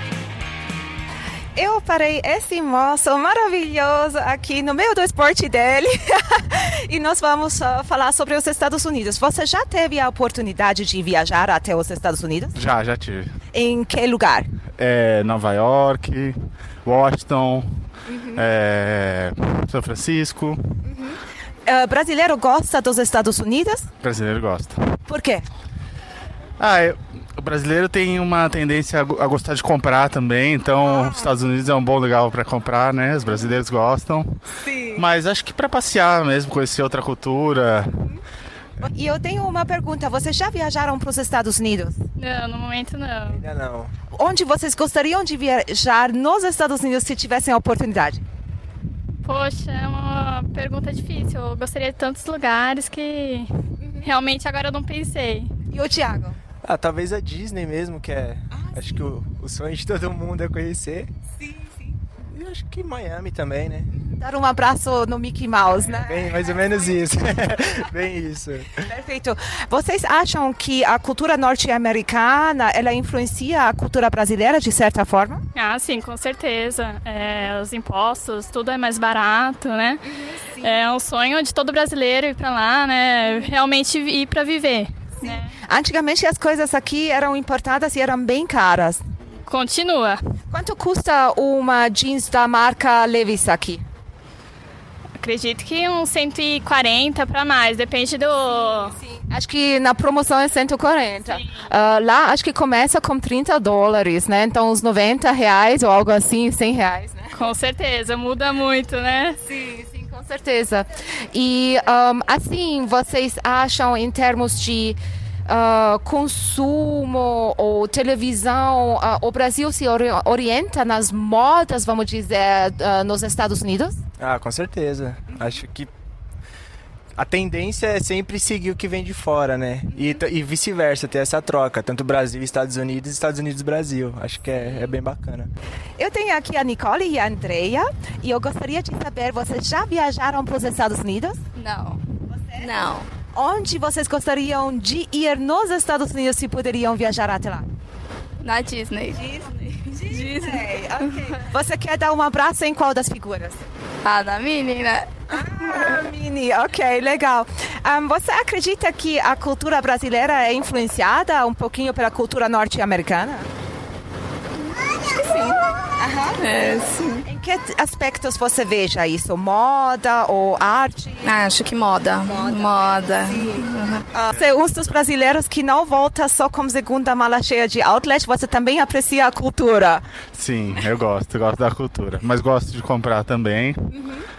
Eu parei esse moço maravilhoso aqui no meio do esporte dele e nós vamos ah, falar sobre os Estados Unidos. Você já teve a oportunidade de viajar até os Estados Unidos? Já, já tive. Em que lugar? É, Nova York, Washington, é, São Francisco. Ah, brasileiro gosta dos Estados Unidos? O brasileiro gosta. Por quê? Ah, é, o brasileiro tem uma tendência a go- a gostar de comprar também, então os Estados Unidos é um bom lugar para comprar, né? Os brasileiros gostam. Sim. Mas acho que para passear mesmo, conhecer outra cultura. E eu tenho uma pergunta. Vocês já viajaram para os Estados Unidos? Não, no momento não. Ainda não. Onde vocês gostariam de viajar nos Estados Unidos se tivessem a oportunidade? Poxa, é uma pergunta difícil. Eu gostaria de tantos lugares que realmente agora eu não pensei. E o Thiago? Ah, talvez a Disney mesmo, que é. acho que o, o sonho de todo mundo é conhecer. Ah, Sim, sim. E acho que Miami também, né? Dar um abraço no Mickey Mouse, né? Bem, mais ou menos isso. Bem isso. Perfeito. Vocês acham que a cultura norte-americana ela influencia a cultura brasileira de certa forma? Ah, sim, com certeza. É, os impostos, tudo é mais barato, né? É um sonho de todo brasileiro ir pra lá, né? Realmente ir pra viver. né? Antigamente as coisas aqui eram importadas e eram bem caras. Continua. Quanto custa uma jeans da marca Levi's aqui? Acredito que uns 140 pra mais, depende do. Acho que na promoção é 140. Ah, lá acho que começa com 30 dólares, né? Então uns 90 reais ou algo assim, 100 reais, né? Com certeza, muda muito, né? Sim, sim, com certeza. E ahm, assim, vocês acham em termos de ah, consumo ou televisão, ah, o Brasil se ori- orienta nas modas, vamos dizer, ah, nos Estados Unidos? Ah, com certeza. Uhum. Acho que a tendência é sempre seguir o que vem de fora, né? E, Uhum. t- e vice-versa, ter essa troca. Tanto Brasil e Estados Unidos, Estados Unidos e Brasil. Acho que é, é bem bacana. Eu tenho aqui a Nicole e a Andrea e eu gostaria de saber, vocês já viajaram para os Estados Unidos? Não. Não. Onde vocês gostariam de ir nos Estados Unidos se poderiam viajar até lá? Na Disney. Disney. ok. Você quer dar um abraço em qual das figuras? Ah, na menina. Ah, Mini, ok, legal. Ahn, você acredita que a cultura brasileira é influenciada um pouquinho pela cultura norte-americana? É, sim. Em que aspectos você veja isso? Moda ou arte? Ah, Acho que moda. Moda. moda. Ah, Você é um dos brasileiros que não volta só com segunda mala cheia de outlet, você também aprecia a cultura. Sim, eu gosto, gosto da cultura. Mas gosto de comprar também.